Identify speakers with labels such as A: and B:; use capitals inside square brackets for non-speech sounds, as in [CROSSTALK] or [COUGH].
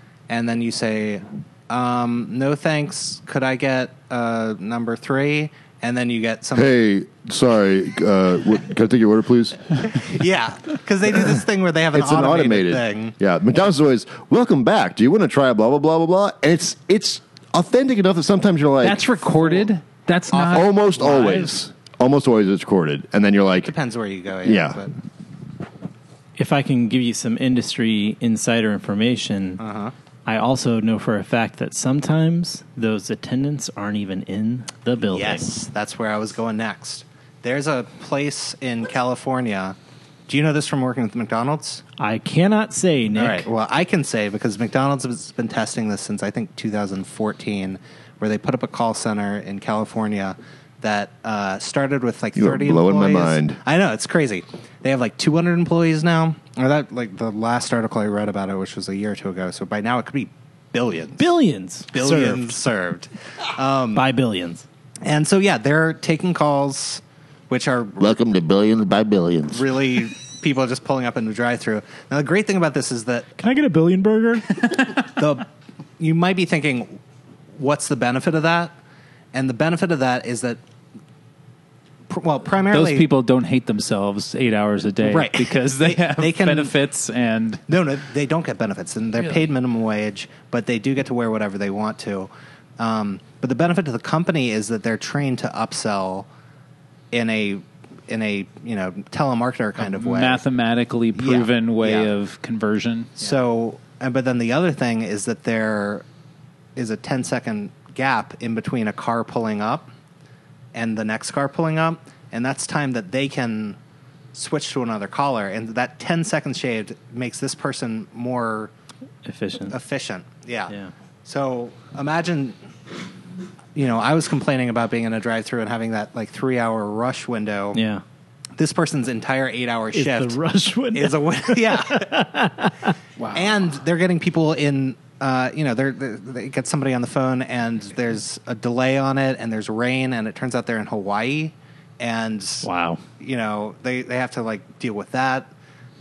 A: And then you say, um, "No thanks. Could I get uh, number three? And then you get some
B: Hey, sorry. Uh, what, can I take your order, please?
A: [LAUGHS] yeah, because they do this thing where they have an,
B: it's an
A: automated, thing.
B: automated Yeah, McDonald's is always welcome back. Do you want to try blah blah blah blah blah? And it's it's authentic enough that sometimes you're like
C: That's recorded. That's not
B: almost
C: live?
B: always, almost always it's recorded, and then you're like,
A: Depends where you go.
B: Yeah.
D: if I can give you some industry insider information,
A: Uh-huh.
D: I also know for a fact that sometimes those attendants aren't even in the building.
A: Yes, that's where I was going next. There's a place in California Do you know this from working with McDonald's?
D: I cannot say, Nick.
A: All right. Well, I can say because McDonald's has been testing this since I think 2014, where they put up a call center in California that uh, started with like
B: You are
A: 30
B: blowing my
A: employees.
B: mind.
A: I know it's crazy. They have like 200 employees now, or that like the last article I read about it, which was a year or two ago. So by now it could be billions,
D: Billions.
A: billions
D: served
A: served. Um,
D: by billions.
A: and so yeah, they're taking calls, which are
B: Welcome to Billions by Billions.
A: really people just pulling up in the drive-through. Now the great thing about this is that
D: Can I get a billion burger?
A: the you might be thinking, what's the benefit of that? And the benefit of that is that, pr- well, primarily
C: Those people don't hate themselves eight hours a day,
A: Right.
C: Because they,
A: They-
C: have
A: they can-
C: benefits and
A: No, no, they don't get benefits, and they're
C: Yeah.
A: paid minimum wage, but they do get to wear whatever they want to. Um, but the benefit to the company is that they're trained to upsell in a in a you know telemarketer kind of way.
C: mathematically proven way
A: yeah.
C: of conversion.
A: So, and, but then the other thing is that there is a 10 second gap in between a car pulling up and the next car pulling up, and that's time that they can switch to another caller, and that 10 seconds shaved makes this person more
D: [LAUGHS] Efficient.
A: efficient. Yeah.
D: Yeah.
A: So imagine, you know, I was complaining about being in a drive-through and having that like three-hour rush window.
D: Yeah.
A: This person's entire eight-hour
D: Is
A: shift
D: the rush one
A: is a win. [LAUGHS] yeah. [LAUGHS] And they're getting people in. Uh, you know, they're, they they get somebody on the phone, and there's a delay on it, and there's rain, and it turns out they're in Hawaii, and
D: [LAUGHS] Wow.
A: you know they they have to like deal with that